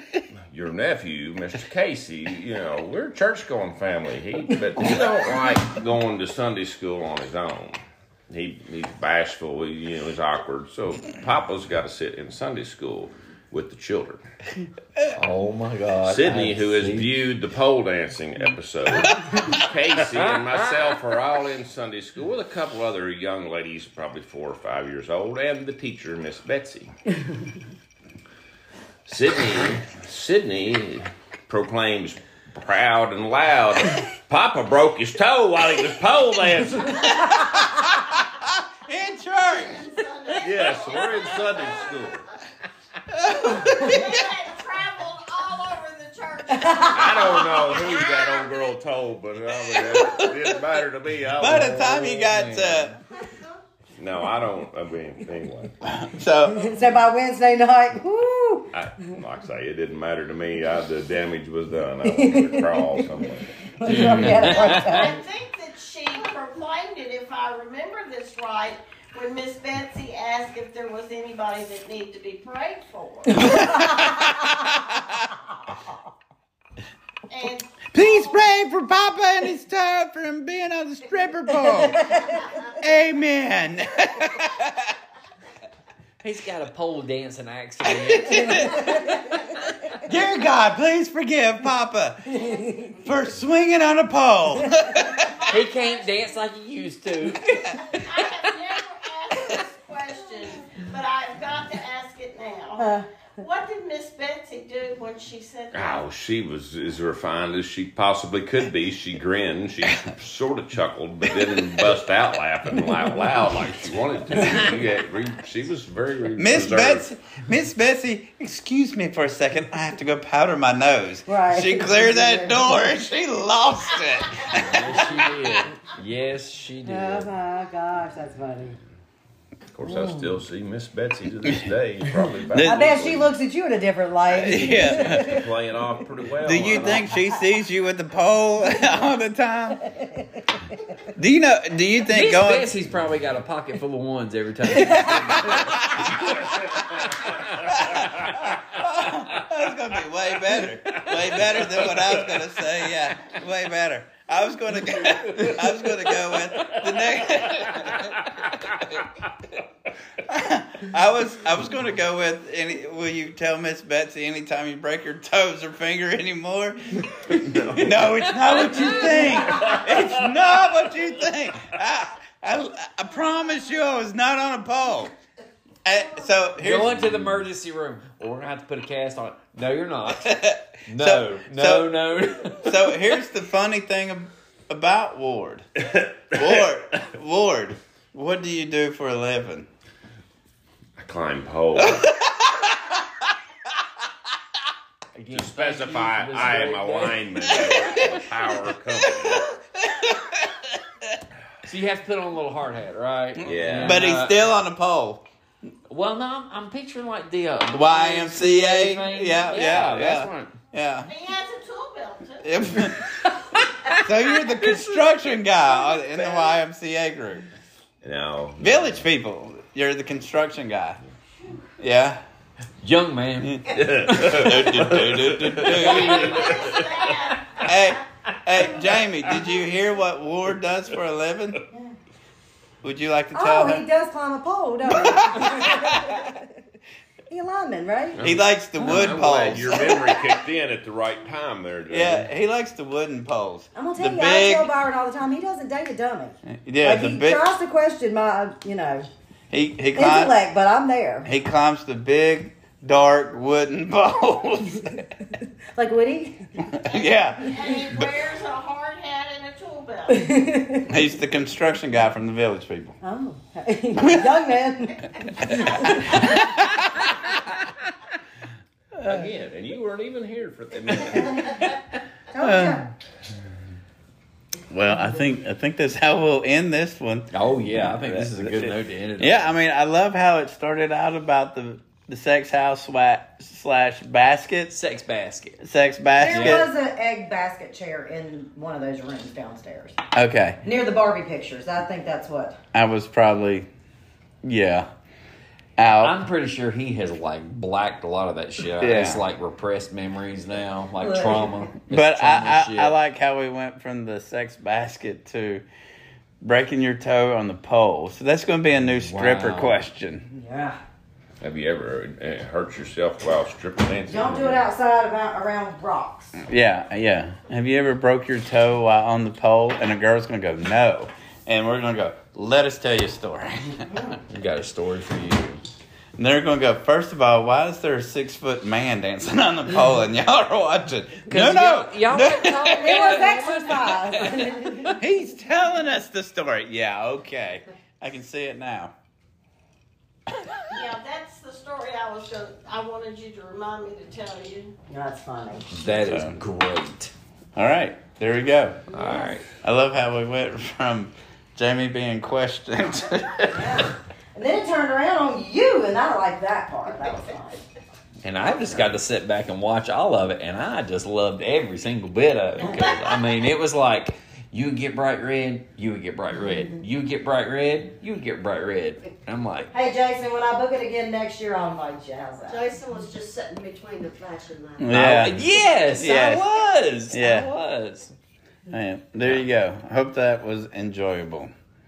your nephew, Mr. Casey, you know, we're a church going family. He but he don't like going to Sunday school on his own. He he's bashful, he, you know, he's awkward. So Papa's gotta sit in Sunday school with the children. Oh my God. Sydney, I who has see. viewed the pole dancing episode, Casey and myself are all in Sunday school with a couple other young ladies, probably four or five years old, and the teacher, Miss Betsy. Sydney, Sydney proclaims proud and loud, Papa broke his toe while he was pole dancing. In church. Yes, we're in Sunday school. They had traveled all over the church. I don't know who that old girl told, but I mean, it didn't matter to me. I By the was- time you got to. No, I don't. I mean, anyway. So, So by Wednesday night, woo, I, like I say, it didn't matter to me. I, the damage was done. I wanted to crawl somewhere. I think that she proclaimed it, if I remember this right, when Miss Betsy asked if there was anybody that needed to be prayed for. and please pray for Papa and his toe from being on the stripper pole. Amen. He's got a pole dancing accident. Dear God, please forgive Papa for swinging on a pole. he can't dance like he used I to. have never asked this question, but I've got to ask it now. What did Miss Betsy do when she said that? Oh, she was as refined as she possibly could be. She grinned. She sort of chuckled, but didn't bust out laughing loud, loud like she wanted to. She, had re, she was very re- Miss reserved. Betsy, Miss Betsy, excuse me for a second. I have to go powder my nose. Right. She cleared that door. and She lost it. yes, she did. Yes, she did. Oh my gosh, that's funny. Of course, I still see Miss Betsy to this day. Probably about I bet she weekly, looks at you in a different light. Yeah. playing off pretty well. Do I you don't- think she sees you with the pole all the time? Do you know? Do you think Miss going? Betsy's probably got a pocket full of ones every time. That's gonna be way better. Way better than what I was gonna say. Yeah, way better. I was gonna go. I was gonna go with the next. I was I was gonna go with any. Will you tell Miss Betsy anytime you break your toes or finger anymore? No, it's not what you think. It's not what you think. I I, I promise you, I was not on a pole. I, so here's Go into the emergency room. Well, we're gonna have to put a cast on. it. No, you're not. No, So- no, so- no, no. So here's the funny thing ab- about Ward. Ward, Ward, what do you do for a living? I climb poles. Again, to thank specify, you for this I am a great day. lineman at a power company. So you have to put on a little hard hat, right? Yeah. But he's Uh, still on the pole. Well, no, I'm, I'm picturing like the, uh, the YMCA. thing. Yeah, yeah, That's yeah. right. Yeah. He has a tool belt too. Yep. so you're the construction guy in the YMCA group. No. Village people, you're the construction guy. Yeah. Young man. hey, That- hey, Jamie, did you hear what Ward does for a living? Would you like to tell Oh, he him? does climb a pole, don't he? he a lineman, right? He, likes the wood I'm glad poles. your memory kicked in at the right time there, Jamie. Yeah, he likes the wooden poles. I'm gonna tell the you, I tell Byron all the time. He doesn't date a dummy. big, yeah, like the he big. tries to question my, you know, He he climbs. intellect, but I'm there. He climbs the big, dark wooden poles. Like would he? yeah, And he wears a hard hat and a tool belt. he's the construction guy from the village people. Oh, young man. Again, and you weren't even here for the minute. Uh, Oh, yeah. Well, I think I think that's how we'll end this one. Oh, yeah. I think this is a That's good it. note to end it on. Yeah, I mean, I love how it started out about the the sex house swa- slash baskets, Sex basket. sex There basket. was an egg basket chair in one of those rooms downstairs Okay, near the Barbie pictures. I think that's what. I was probably, yeah, out. I'm pretty sure he has like blacked a lot of that shit. out. Yeah. It's like repressed memories now, like Right. trauma. It's but trauma I, I, shit. I like how we went from the sex basket to breaking your toe on the pole. So that's going to be a new stripper Wow. question. Yeah. Have you ever uh, hurt yourself while stripping? Nancy? Don't do it outside about around rocks. Yeah, yeah. Have you ever broke your toe while on the pole? And a girl's going to go, no. And we're going to go, let us tell you a story. I got a story for you. and they're going to go, first of all, why is there a six foot man dancing on the pole and y'all are watching? No, no. y'all, y'all no. kept calling It me. was exercise. He's telling us the story. Yeah, okay. I can see it now. Yeah, that's the story I was going to, I wanted you to remind me to tell you. that's funny. That is great. All right, there we go. All right. I love how we went from Jamie being questioned. to- And then it turned around on you, and I like that part. That was fun. And I just got to sit back and watch all of it, and I just loved every single bit of it. 'Cause, I mean, it was like you would get bright red, you would get bright red, you would get bright red, you would get bright red. And I'm like, Hey, Jason, when I book it again next year, I'll invite you. How's that? Jason was just sitting between the flashing lights. yeah. yeah. yes, Yes. I was, Yeah. I was. yeah. There you go. Hope that was enjoyable.